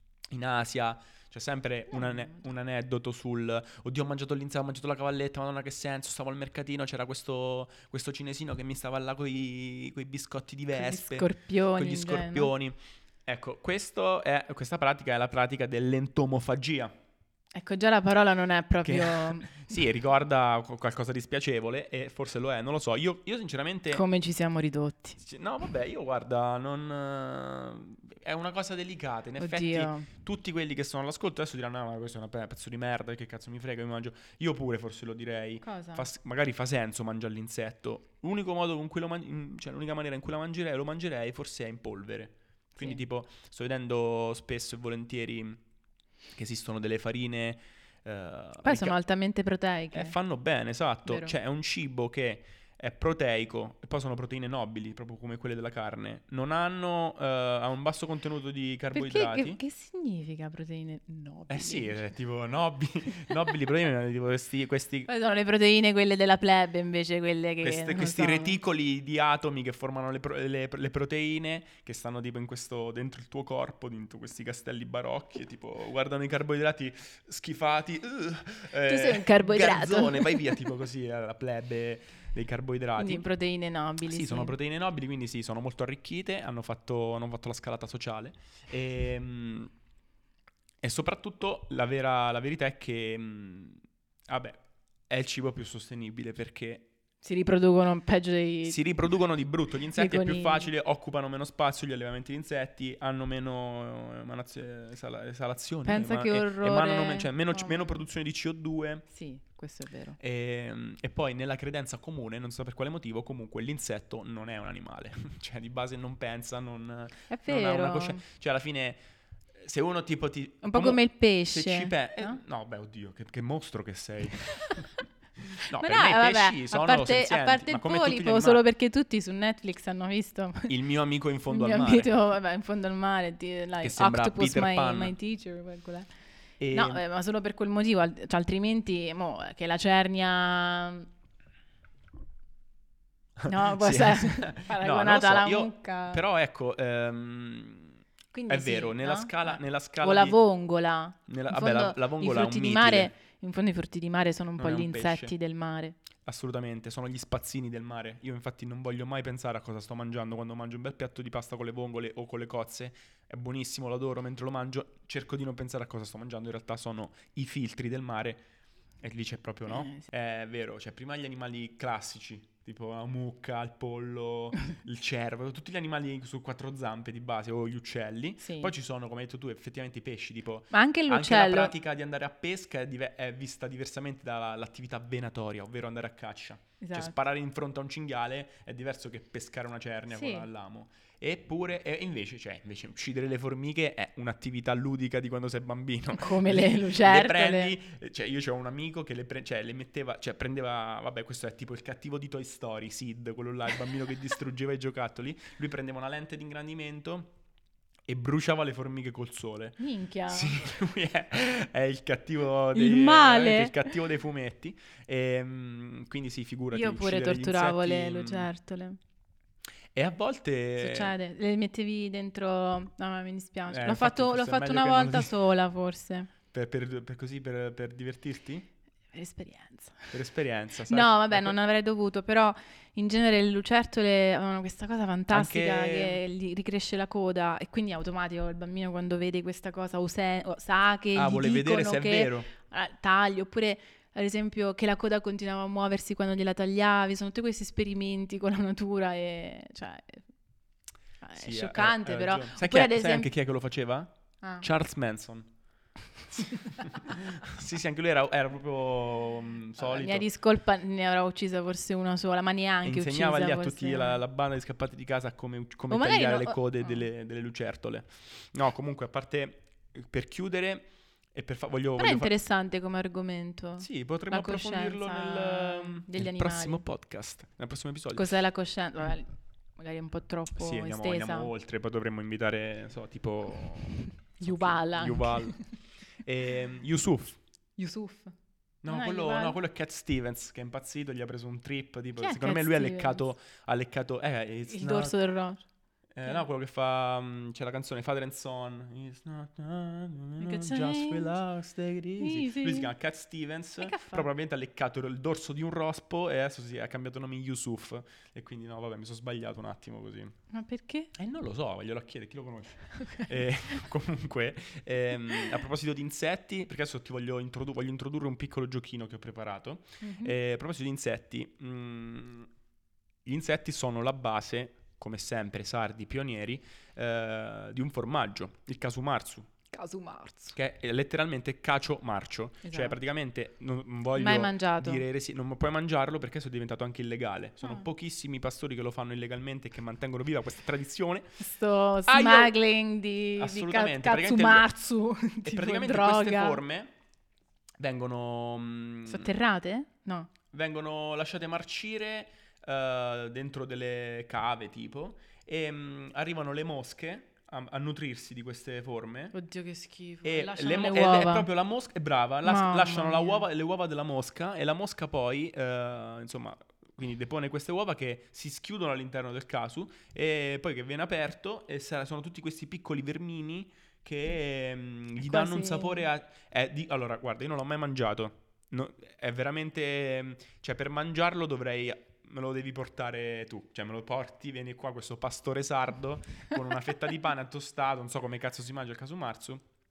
in Asia c'è sempre un, ane- un aneddoto sul oddio ho mangiato l'insetto ho mangiato la cavalletta madonna che senso stavo al mercatino c'era questo, questo cinesino che mi stava là con i biscotti di Con gli vespe scorpioni. con gli in genere, no? scorpioni. Ecco, questo è- questa pratica è la pratica dell'entomofagia. Ecco, già la parola non è proprio Sì, ricorda qu- qualcosa di spiacevole e forse lo è, non lo so. Io, io sinceramente... come ci siamo ridotti. No, vabbè, io guarda, non... eh, È una cosa delicata, in effetti Oddio. tutti quelli che sono all'ascolto adesso diranno, no, ma questo è un pe- pezzo di merda, che cazzo mi frega, mi mangio... Io pure forse lo direi. Cosa? Fa s- magari fa senso mangiare l'insetto. L'unico modo con cui lo man- mm, cioè l'unica maniera in cui lo mangerei, lo mangerei forse è in polvere. Quindi Sì. tipo sto vedendo spesso e volentieri che esistono delle farine... eh, Poi ricca- sono altamente proteiche. eh, fanno bene, esatto. Vero. Cioè, è un cibo che è proteico, e poi sono proteine nobili, proprio come quelle della carne. Non hanno eh, ha un basso contenuto di Perché carboidrati. che, che significa proteine Eh nobili? sì, eh, tipo nobili, nobili proteine, tipo questi, questi, Poi sono le proteine quelle della plebe invece, quelle che queste- Eh, non questi sono. reticoli di atomi che formano le, pro- le- le proteine che stanno tipo in questo, dentro il tuo corpo, dentro questi castelli barocchi, e tipo guardano i carboidrati schifati. Tu sei un carboidrato. Garzone, vai via, tipo così, eh, la plebe dei carboidrati. Quindi proteine nobili. Sì, Sì, sono proteine nobili, quindi sì, sono molto arricchite, hanno fatto, hanno fatto la scalata sociale. E, mm, e soprattutto la, vera- la verità è che, mm, vabbè, è il cibo più sostenibile perché Si riproducono peggio dei... si riproducono di brutto gli insetti, è più conigli. facile, occupano meno spazio gli allevamenti di insetti, hanno meno eh, emanazio- esala- esalazioni, Pensa che orrore. emanano me- cioè, meno, Mamma meno mia. produzione di CO2. Sì, questo è vero. E, Ehm, e poi nella credenza comune, non so per quale motivo, comunque l'insetto non è un animale, cioè di base non pensa, non, È non ha vero. una coscienza. Cioè alla fine, se uno tipo ti... Un po' comu- come il se pesce. ci pe- eh, no? no, beh, oddio, che, che mostro che sei. no, Ma per no, me i vabbè, pesci a sono parte, senzienti, a parte ma il come tutti gli polipo, animali. solo perché tutti su Netflix hanno visto Il mio amico in fondo il al mio mare. amico, vabbè, in fondo al mare, ti- like, Che sembra Octopus Peter my, Pan. my teacher, qualcola. E- No, eh, ma solo per quel motivo, al- cioè, altrimenti mo, che la cernia No, può Sì. essere No, non lo paragonata alla so, io- mucca. Però ecco, ehm, Quindi è sì, vero, nella no? scala... Eh. Nella scala o la di- vongola. nella- In vabbè, la, fondo la vongola i è un frutti di mitide. mare, in fondo i frutti di mare sono un Non po' è gli un pesce. insetti del mare. Assolutamente, sono gli spazzini del mare. Io infatti non voglio mai pensare a cosa sto mangiando quando mangio un bel piatto di pasta con le vongole o con le cozze. È buonissimo, lo adoro mentre lo mangio. Cerco di non pensare a cosa sto mangiando, in realtà sono i filtri del mare. E lì c'è proprio, no? Eh, sì. È vero, cioè prima gli animali classici, tipo la mucca, il pollo, il cervo, tutti gli animali su quattro zampe di base o gli uccelli. Sì. Poi ci sono, come hai detto tu, effettivamente i pesci, tipo Ma anche anche la l'uccello. pratica di andare a pesca è, dive- è vista diversamente dall'attività venatoria, ovvero andare a caccia. Esatto. Cioè sparare in fronte a un cinghiale è diverso che pescare una cernia Sì. con l'amo. Eppure, e invece, cioè, invece uccidere le formiche è un'attività ludica di quando sei bambino. Come le Lì lucertole. prendi, cioè io c'ho un amico che le, pre- cioè, le metteva, cioè prendeva, vabbè questo è tipo il cattivo di Toy Story, Sid, quello là, il bambino che distruggeva i giocattoli. Lui prendeva una lente di ingrandimento e bruciava le formiche col sole. Minchia. Sì, lui è, è il cattivo Il dei, male. veramente il cattivo dei fumetti. Ehm, quindi sì, figurati. Io pure uccidere gli torturavo le insetti, mm, lucertole. E a volte... Succede. Le mettevi dentro... No, ma mi dispiace. Eh, l'ho infatti, fatto, forse l'ho è meglio fatto una che non lo volta dici. sola, forse. Per, per- per così, per, per divertirti? Per esperienza. Per esperienza, sai? No, vabbè, Ecco, non avrei dovuto, però in genere le lucertole avevano questa cosa fantastica Anche- che gli ricresce la coda e quindi automatico il bambino quando vede questa cosa o, se- o sa che Ah, gli vuole vedere dicono se è che vero. ah, tagli oppure ad esempio che la coda continuava a muoversi quando gliela tagliavi, sono tutti questi esperimenti con la natura e cioè è Sì, ha- scioccante ha però. ragione. Sai, chi Oppure è- ad sai anche esempio chi è che lo faceva? Ah. Charles Manson. sì, sì, anche lui era, era proprio mm, Vabbè, mia solito. discolpa ne avrà uccisa forse una sola, ma neanche Insegnava lì uccisa a tutti forse. la, la banda di scappati di casa come, come O magari tagliare no, le o- code no. delle, delle lucertole. No, comunque, a parte eh, per chiudere e per fa- voglio... Però è voglio fa- interessante come argomento. sì, potremmo la approfondirlo coscienza nel, mm, degli nel animali. prossimo podcast, nel prossimo episodio. Cos'è la coscienza? Vabbè, magari è un po' troppo sì, andiamo, estesa. andiamo oltre, poi dovremmo invitare, non so, tipo... Yuval anche. Yuval. Ehm, Yusuf. Yusuf. No, No, quello, Ah, Yuval. no, quello è Cat Stevens che è impazzito, gli ha preso un trip, tipo, Chi è secondo me Cat lui ha Stevens? leccato, ha leccato, eh, it's Il not- dorso del rock. Eh, no, quello che fa. mm, c'è la canzone Father and Son. It's not. Just change. relax, take it easy. Easy. Lui si chiama Cat Stevens. E che Però fa? probabilmente ha leccato il dorso di un rospo e adesso si è cambiato nome in Yusuf. E quindi, no, vabbè, mi sono sbagliato un attimo così. Ma perché? E Eh, non lo so, glielo chiedere, chi lo conosce? Eh, comunque, ehm, a proposito di insetti, perché adesso ti voglio, introdu- voglio introdurre un piccolo giochino che ho preparato. Mhm. Eh, a proposito di insetti, mm, gli insetti sono la base, come sempre, sardi pionieri, eh, di un formaggio, il casumarzu. casumarzo. che è letteralmente cacio marcio, cioè Esatto. praticamente non non voglio Mai mangiato. dire resi- non puoi mangiarlo perché adesso è diventato anche illegale. Sono Ah. pochissimi pastori che lo fanno illegalmente e che mantengono viva questa tradizione Sto Ah, io- smuggling di, di ca- Assolutamente, praticamente- katsumarzu, e tipo praticamente droga. queste forme vengono mm, Sotterrate? No. vengono lasciate marcire eh, dentro delle cave tipo e mm, arrivano le mosche a, a nutrirsi di queste forme Oddio che schifo. e lasciano le le, mo- e uova. le- è proprio la mosca è brava las- Mamma lasciano la mia. uova- le uova della mosca e la mosca poi eh, insomma quindi depone queste uova che si schiudono all'interno del casu e poi che viene aperto e sa- sono tutti questi piccoli vermini che mm, gli danno un quasi- sapore a- eh, di- allora guarda io non l'ho mai mangiato No, è veramente mm, cioè per mangiarlo dovrei me lo devi portare tu cioè me lo porti vieni qua questo pastore sardo con una fetta di pane tostato, non so come cazzo si mangia il casumarzu,